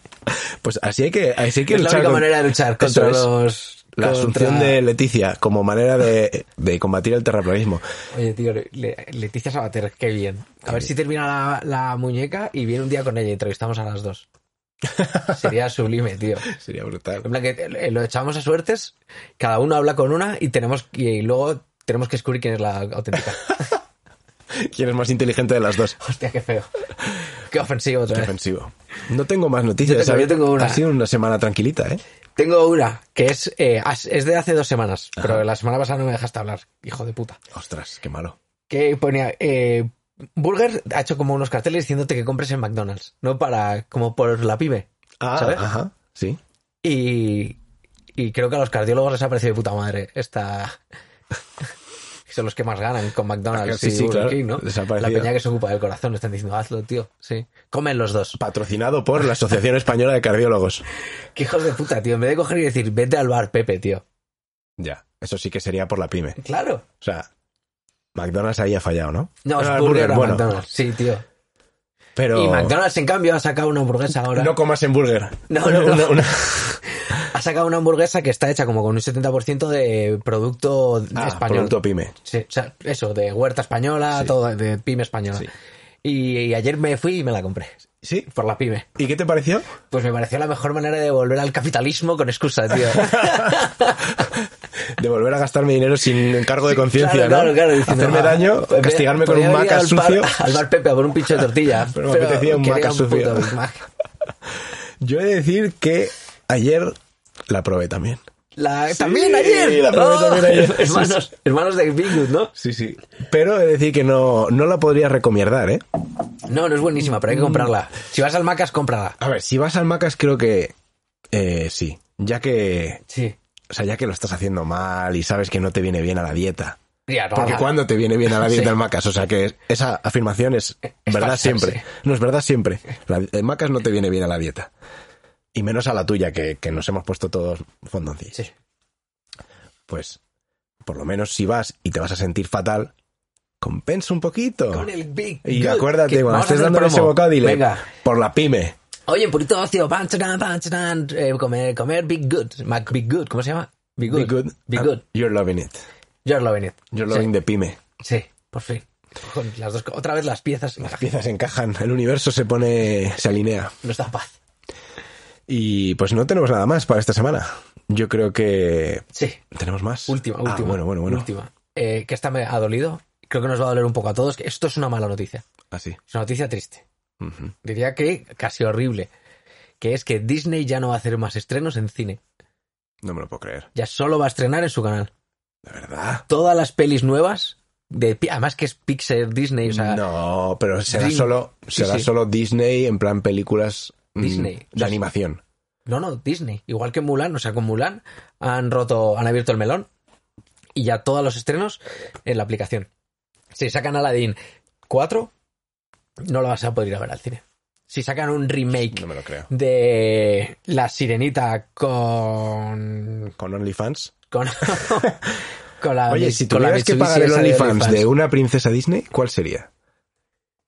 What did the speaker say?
Pues así hay que, así hay que Es la luchar única con- manera de luchar contra Eso es. los. La contra- asunción de Leticia como manera de, de combatir el terraplanismo. Oye, tío, Le- Leticia Sabater, qué bien. A ver si termina la, la muñeca y viene un día con ella y entrevistamos a las dos. Sería sublime, tío. Sería brutal. En plan que eh, lo echamos a suertes, cada uno habla con una y tenemos y luego tenemos que descubrir quién es la auténtica. ¿Quién es más inteligente de las dos? Hostia, qué feo. Qué ofensivo otra Qué vez. ofensivo. No tengo más noticias. Yo tengo- ¿sabes? yo tengo una. Ha sido una semana tranquilita, ¿eh? Tengo una que es, eh, as- es de hace dos semanas, pero la semana pasada no me dejaste hablar, hijo de puta. Ostras, qué malo. que ponía eh, Burger ha hecho como unos carteles diciéndote que compres en McDonald's, ¿no? Para, como por la pyme. Ah, ¿Sabes? ajá. Sí. Y, y creo que a los cardiólogos les ha parecido de puta madre esta... Son los que más ganan con McDonald's Sí, y sí, Burger claro. King, ¿no? Les ha La parecido. peña que se ocupa del corazón están diciendo, hazlo, tío. Sí. Comen los dos. Patrocinado por la Asociación Española de Cardiólogos. Qué hijos de puta, tío. En vez de coger y decir, vete al bar, Pepe, tío. Ya, eso sí que sería por la pyme. Claro. O sea, McDonald's ahí ha fallado, ¿no? No, es Ah, Burger, Burger, a bueno. McDonald's. Sí, tío. Pero Y McDonald's, en cambio, ha sacado una hamburguesa ahora. no comas en burger. No, no, no. Una- una- Ha sacado una hamburguesa que está hecha como con un 70% de producto Ah, español. producto pyme. Sí, o sea, eso, de huerta española, Sí. todo de pyme española. Sí. Y, y ayer me fui y me la compré. ¿Sí? Por la pyme. ¿Y qué te pareció? Pues me pareció la mejor manera de volver al capitalismo con excusa, tío. De volver a gastarme dinero sin cargo de conciencia, Claro, claro, ¿no? claro, diciendo, Hacerme ah, daño, podría- castigarme con podría un haber maca ido al bar- sucio. Al bar Pepe a por un pincho de tortilla. Pero me apetecía un quería maca sucio. puto Mac. Yo he de decir que ayer la probé también. La- también ayer. la probé ¡Oh! también ayer. Hermanos, hermanos de Big Good, ¿no? Sí, sí. Pero he de decir que no, no la podría recomendar, ¿eh? No, no es buenísima, pero hay que Mm. comprarla. Si vas al Macas, cómprala. A ver, si vas al Macas creo que eh, sí. Ya que, Sí. o sea, ya que lo estás haciendo mal y sabes que no te viene bien a la dieta. Ya, no, Porque no. ¿cuándo te viene bien a la dieta Ah. Sí. el Macas? O sea, que esa afirmación es verdad falsa, siempre. sí. No, es verdad siempre. La- el Macas no te viene bien a la dieta. Y menos a la tuya, que, que nos hemos puesto todos fondoncillos. Sí. Pues, por lo menos si vas y te vas a sentir fatal, compensa un poquito. Con el Big Y Good, acuérdate, que cuando vamos a estés hacer dándole ese promo. bocado, dile, Venga. por la pyme. Oye, purito ocio, panchanan, panchanan, eh, comer, comer Big Good. Mac Big Good, ¿cómo se llama? Big Good. Be good. Ah. Big and Good. You're loving it. You're loving it. You're Sí. loving the pyme. Sí, por fin. Con las dos, co- otra vez las piezas. Las piezas encajan, el universo se pone, se alinea. Nos da paz. Y pues no tenemos nada más para esta semana. Yo creo que Sí. tenemos más. Última, Ah, última. bueno, bueno, bueno. Última. Eh, que esta me ha dolido. Creo que nos va a doler un poco a todos. que Esto es una mala noticia. Así. Es una noticia triste. Ah, Ujú. Diría que casi horrible. Que es que Disney ya no va a hacer más estrenos en cine. No me lo puedo creer. Ya solo va a estrenar en su canal. De verdad. Todas las pelis nuevas, de, pi- además que es Pixar, Disney, o sea, no, pero será Dream- solo Sí, será sí. solo Disney en plan películas mm, Disney. de animación. No, no, Disney. Igual que Mulan, o sea, con Mulan han roto, han abierto el melón y ya todos los estrenos en la aplicación. Si sacan Aladdin 4, no lo vas a poder ir a ver al cine. Si sacan un remake No me lo creo. de La Sirenita con. Con OnlyFans. con. con la. Oye, si con la tuvieras que Mitsubishi pagar el esa de OnlyFans de una princesa Disney, ¿cuál sería?